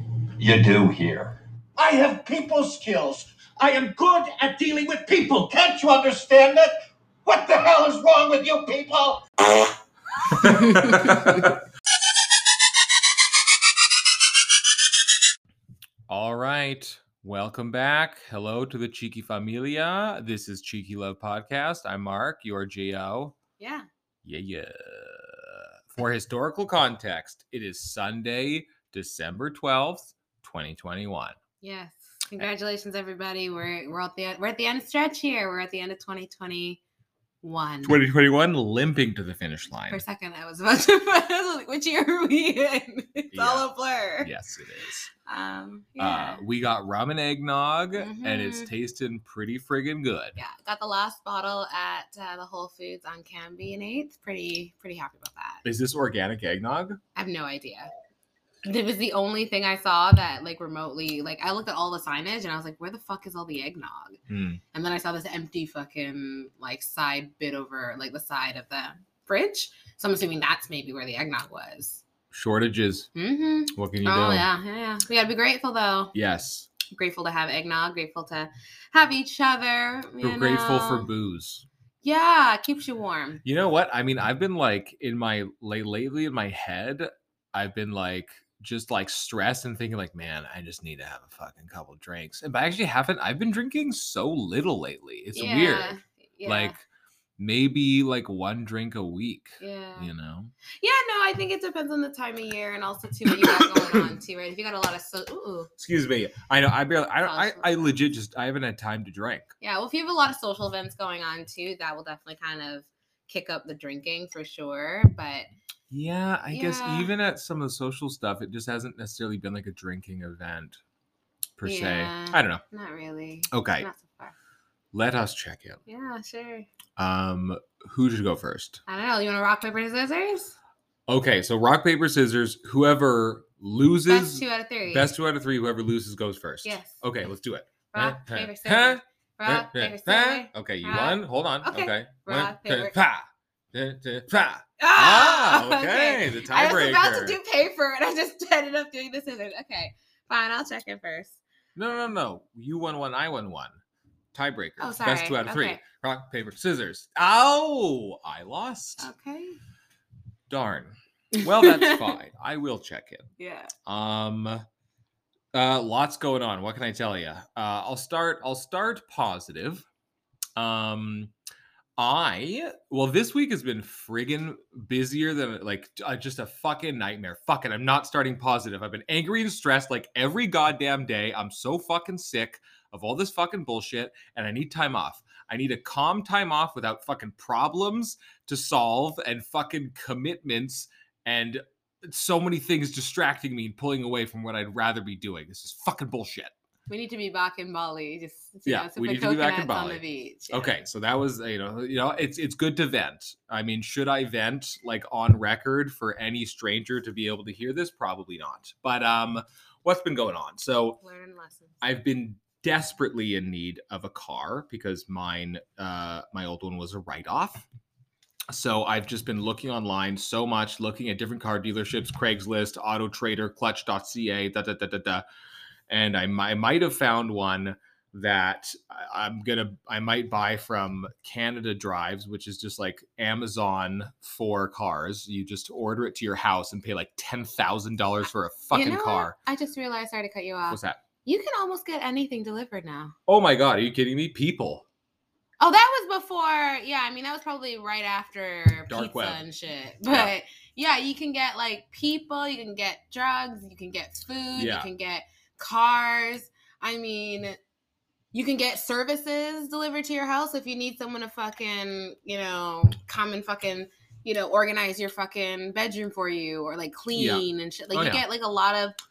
you do here? I have people skills. I am good at dealing with people. Can't you understand that? What the hell is wrong with you people? All right. Welcome back. Hello to the Cheeky Familia. This is Cheeky Love Podcast. I'm Mark, your GO. Yeah. Yeah, yeah. For historical context, it is Sunday, December 12th, 2021. Yes. Congratulations, everybody. We're we're at the we're at the end stretch here. We're at the end of 2021. 2021 limping to the finish For line. a second, I was about to. I was like, Which year are we in? It's all Yeah. a blur. Yes, it is. Um. Yeah. Uh, we got rum and eggnog, and it's Mhm. tasting pretty friggin' good. yeah. Got the last bottle at uh, the Whole Foods on Canby and Eighth. Pretty pretty happy about that. Is this organic eggnog? I have no idea. It was the only thing I saw that like remotely like I looked at all the signage and I was like, where the fuck is all the eggnog? Hmm. And then I saw this empty fucking like side bit over like the side of the fridge. So I'm assuming that's maybe where the eggnog was. Shortages. Mm-hmm. What can you Oh do? yeah, yeah, yeah. We gotta be grateful though. Yes. Grateful to have eggnog. Grateful to have each other. We're you grateful for know. booze. Yeah, it keeps you warm. You know what? I mean, I've been like in my late lately in my head, I've been like just like stressed and thinking like, man, I just need to have a fucking couple drinks. And but I actually haven't. I've been drinking so little lately. It's yeah. weird. Yeah. Like maybe like one drink a week. yeah. You know? Yeah, no, I think it depends on the time of year and also too what you got going on too, right? If you got a lot of so ooh. Excuse me. I know. I barely. I I, Sounds I legit just. I haven't had time to drink. Yeah, well, if you have a lot of social events going on too, that will definitely kind of kick up the drinking for sure. But Yeah, I guess Yeah. even at some of the social stuff, it just hasn't necessarily been like a drinking event per Yeah. se. I don't know. not really. Okay, Not so far. let us check in. Yeah, sure. Um, who should go first? I don't know. You want to rock, paper, scissors? Okay, so rock paper scissors. Whoever Best loses, two out of three. best two out of three. Whoever loses goes first. Yes. Okay, let's do it. rock, Huh? paper, Huh? scissors. Huh? Rock, paper, Huh? scissors. Okay, you Rock. won. Hold on. Okay. Okay. Rock, One, two, paper. pa. Da, da, pa. Ah, Ah, okay. The I was about to tiebreaker. do paper, and I just ended up doing the scissors. Okay, fine. I'll check it first. No, no, no. You won one. I won one. Tiebreaker. Oh, Best two sorry. out of three. Okay. Rock, paper, scissors. Ow! I lost. Okay. Darn. Well, that's fine. I will check in. yeah. Um, uh, lots going on. What can I tell you? Uh, I'll start. I'll start positive. Um, I well, this week has been friggin' busier than like uh, just a fucking nightmare. Fuck it, I'm not starting positive. I've been angry and stressed like every goddamn day. I'm so fucking sick of all this fucking bullshit, and I need time off. I need a calm time off without fucking problems to solve and fucking commitments and so many things distracting me and pulling away from what I'd rather be doing. This is fucking bullshit. We need to be back in Bali. Just you Yeah, know, we we need to be back in on Bali. the beach. yeah. Okay, so that was you know you know it's it's good to vent. I mean, should I vent like on record for any stranger to be able to hear this? Probably not. But um, what's been going on? So Learn lessons. I've been desperately in need of a car because mine, uh, my old one was a write off. So I've just been looking online so much, looking at different car dealerships, Craigslist, Auto Trader, Clutch.ca, da da da da da, and I, mi- I might have found one that I- I'm gonna I might buy from Canada Drives, which is just like Amazon for cars. You just order it to your house and pay like ten thousand dollars for a fucking you know what? car. I just realized. Sorry to cut you off. What's that? You can almost get anything delivered now. Oh my god, are you kidding me? People. Oh, that was before. Yeah, I mean that was probably right after Dark pizza web. and shit. But Yeah. yeah. you can get like people, you can get drugs, you can get food, Yeah. you can get cars. I mean, you can get services delivered to your house if you need someone to fucking, you know, come and fucking, you know, organize your fucking bedroom for you or like clean and shit. Like Oh, you yeah. get like a lot of